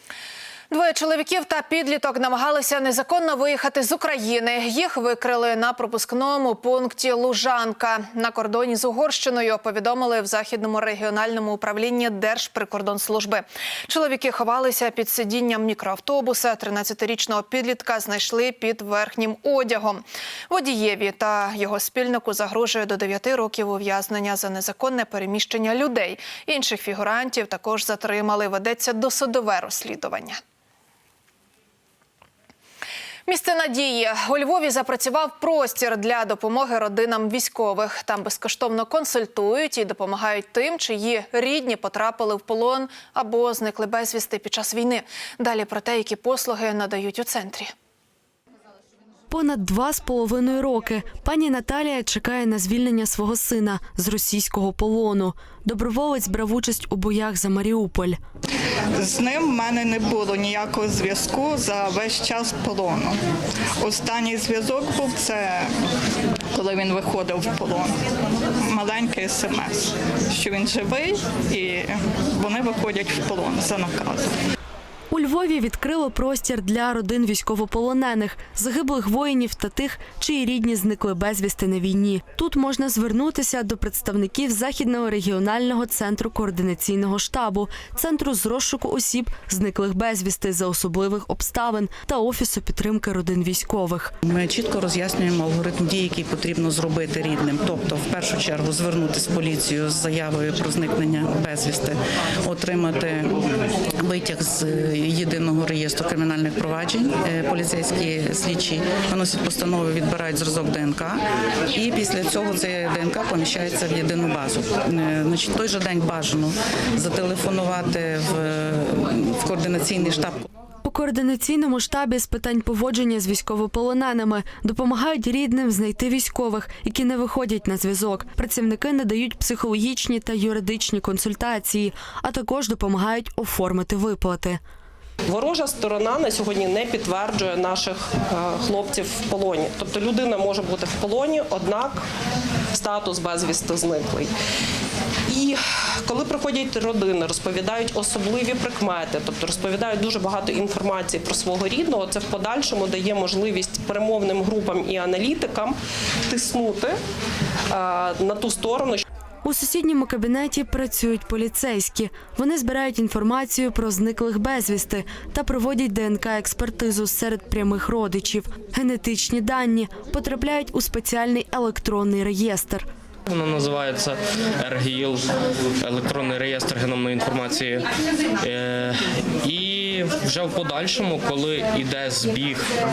Двоє чоловіків та підліток намагалися незаконно виїхати з України. Їх викрили на пропускному пункті Лужанка на кордоні з Угорщиною. Повідомили в західному регіональному управлінні Держприкордонслужби. Чоловіки ховалися під сидінням мікроавтобуса. 13-річного підлітка знайшли під верхнім одягом. Водієві та його спільнику загрожує до 9 років ув'язнення за незаконне переміщення людей. Інших фігурантів також затримали. Ведеться досудове розслідування. Місце надії у Львові запрацював простір для допомоги родинам військових. Там безкоштовно консультують і допомагають тим, чиї рідні потрапили в полон або зникли безвісти під час війни. Далі про те, які послуги надають у центрі. Понад два з половиною роки пані Наталія чекає на звільнення свого сина з російського полону. Доброволець брав участь у боях за Маріуполь. З ним в мене не було ніякого зв'язку за весь час полону. Останній зв'язок був це коли він виходив в полон. Маленький смс, що він живий і вони виходять в полон за наказом. Львові відкрило простір для родин військовополонених, загиблих воїнів та тих, чиї рідні зникли безвісти на війні. Тут можна звернутися до представників західного регіонального центру координаційного штабу, центру з розшуку осіб, зниклих безвісти за особливих обставин та офісу підтримки родин військових. Ми чітко роз'яснюємо алгоритм дій, який потрібно зробити рідним. Тобто, в першу чергу, звернутися в поліцію з заявою про зникнення безвісти, отримати витяг з єдиного реєстру кримінальних проваджень. Е, Поліцейські слідчі виносять постанови, відбирають зразок ДНК, і після цього цей ДНК поміщається в єдину базу. Е, Значить, той же день бажано зателефонувати в координаційний штаб. Координаційному штабі з питань поводження з військовополоненими допомагають рідним знайти військових, які не виходять на зв'язок. Працівники надають психологічні та юридичні консультації, а також допомагають оформити виплати. Ворожа сторона на сьогодні не підтверджує наших е, хлопців в полоні. Тобто людина може бути в полоні, однак статус безвісти зниклий. І коли приходять родини, розповідають особливі прикмети, тобто розповідають дуже багато інформації про свого рідного, це в подальшому дає можливість перемовним групам і аналітикам тиснути е, на ту сторону, У сусідньому кабінеті працюють поліцейські. Вони збирають інформацію про зниклих безвісти та проводять ДНК-експертизу серед прямих родичів. Генетичні дані потрапляють у спеціальний електронний реєстр. Воно називається РГІЛ, електронний реєстр геномної інформації. Е, Вже в подальшому, коли йде збіг